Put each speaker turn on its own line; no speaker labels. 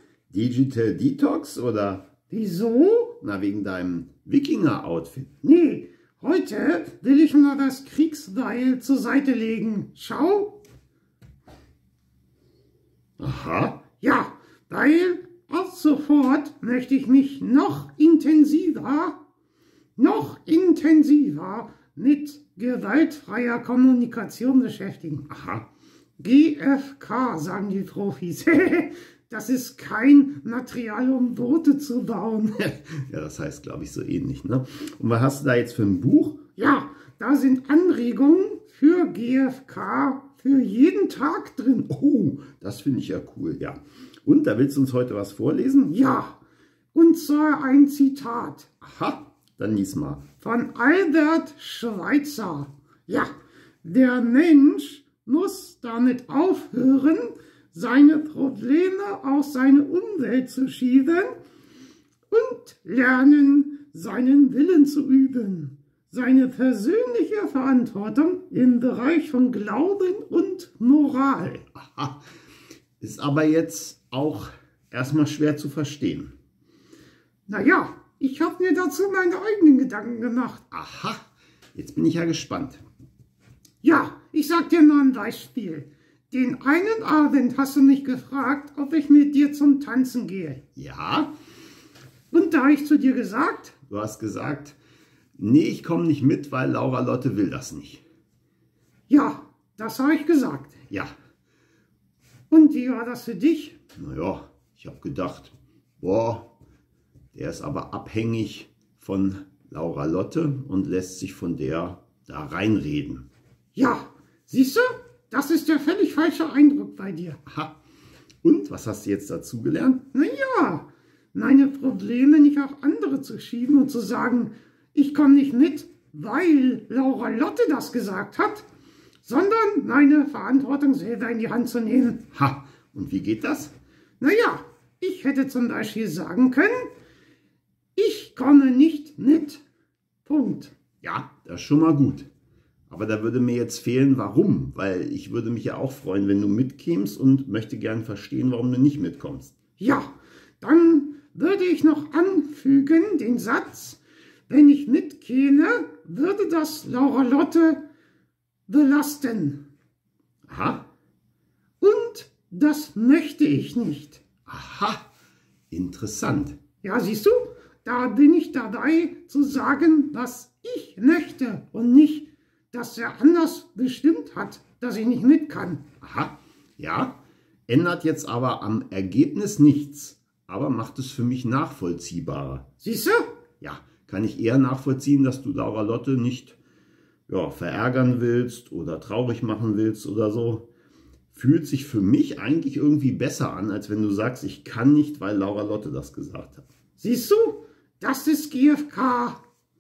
Digital Detox oder?
Wieso?
Na, wegen deinem Wikinger-Outfit.
Nee, heute will ich mal das Kriegsbeil zur Seite legen. Schau.
Aha.
Ja, weil ab sofort möchte ich mich noch intensiver, noch intensiver mit gewaltfreier Kommunikation beschäftigen.
Aha.
GFK, sagen die Profis. Das ist kein Material, um Boote zu bauen.
ja, das heißt, glaube ich, so ähnlich. Ne? Und was hast du da jetzt für ein Buch?
Ja, da sind Anregungen für GFK für jeden Tag drin.
Oh, das finde ich ja cool, ja. Und da willst du uns heute was vorlesen?
Ja, und zwar ein Zitat.
Aha, dann lies mal.
Von Albert Schweitzer. Ja, der Mensch muss damit aufhören, seine Probleme auf seine Umwelt zu schieben und lernen, seinen Willen zu üben, seine persönliche Verantwortung im Bereich von Glauben und Moral.
Aha. Ist aber jetzt auch erstmal schwer zu verstehen.
Naja, ich habe mir dazu meine eigenen Gedanken gemacht.
Aha, jetzt bin ich ja gespannt.
Ja, ich sag dir mal ein Beispiel. Den einen Abend hast du mich gefragt, ob ich mit dir zum Tanzen gehe.
Ja,
Und da habe ich zu dir gesagt,
du hast gesagt, nee, ich komme nicht mit, weil Laura Lotte will das nicht.
ja, das habe ich gesagt.
Ja,
Und wie war das für dich?
naja, ich habe gedacht, boah, der ist aber abhängig von Laura Lotte und lässt sich von der da reinreden.
Ja, siehst du, das ist der völlig falsche Eindruck bei dir.
Aha. Und was hast du jetzt dazu gelernt?
Naja, meine Probleme nicht auf andere zu schieben und zu sagen, ich komme nicht mit, weil Laura Lotte das gesagt hat, sondern meine Verantwortung selber in die Hand zu nehmen.
Ha, und wie geht das?
Naja, ich hätte zum Beispiel sagen können, ich komme nicht mit. Punkt.
Ja, das ist schon mal gut. Aber da würde mir jetzt fehlen, warum? Weil ich würde mich ja auch freuen, wenn du mitkämst und möchte gern verstehen, warum du nicht mitkommst.
Ja, dann würde ich noch anfügen den Satz, wenn ich mitkäme, würde das Laura Lotte belasten.
Aha,
Und das möchte ich nicht.
aha, interessant.
Ja, siehst du, da bin ich dabei zu sagen, was ich möchte und nicht, dass er anders bestimmt hat, dass ich nicht mit kann.
Aha, ja, ändert jetzt aber am Ergebnis nichts, aber macht es für mich nachvollziehbarer.
Siehst du?
Ja, kann ich eher nachvollziehen, dass du Laura Lotte nicht ja, verärgern willst oder traurig machen willst oder so. Fühlt sich für mich eigentlich irgendwie besser an, als wenn du sagst, ich kann nicht, weil Laura Lotte das gesagt hat.
Siehst du? Das ist GFK.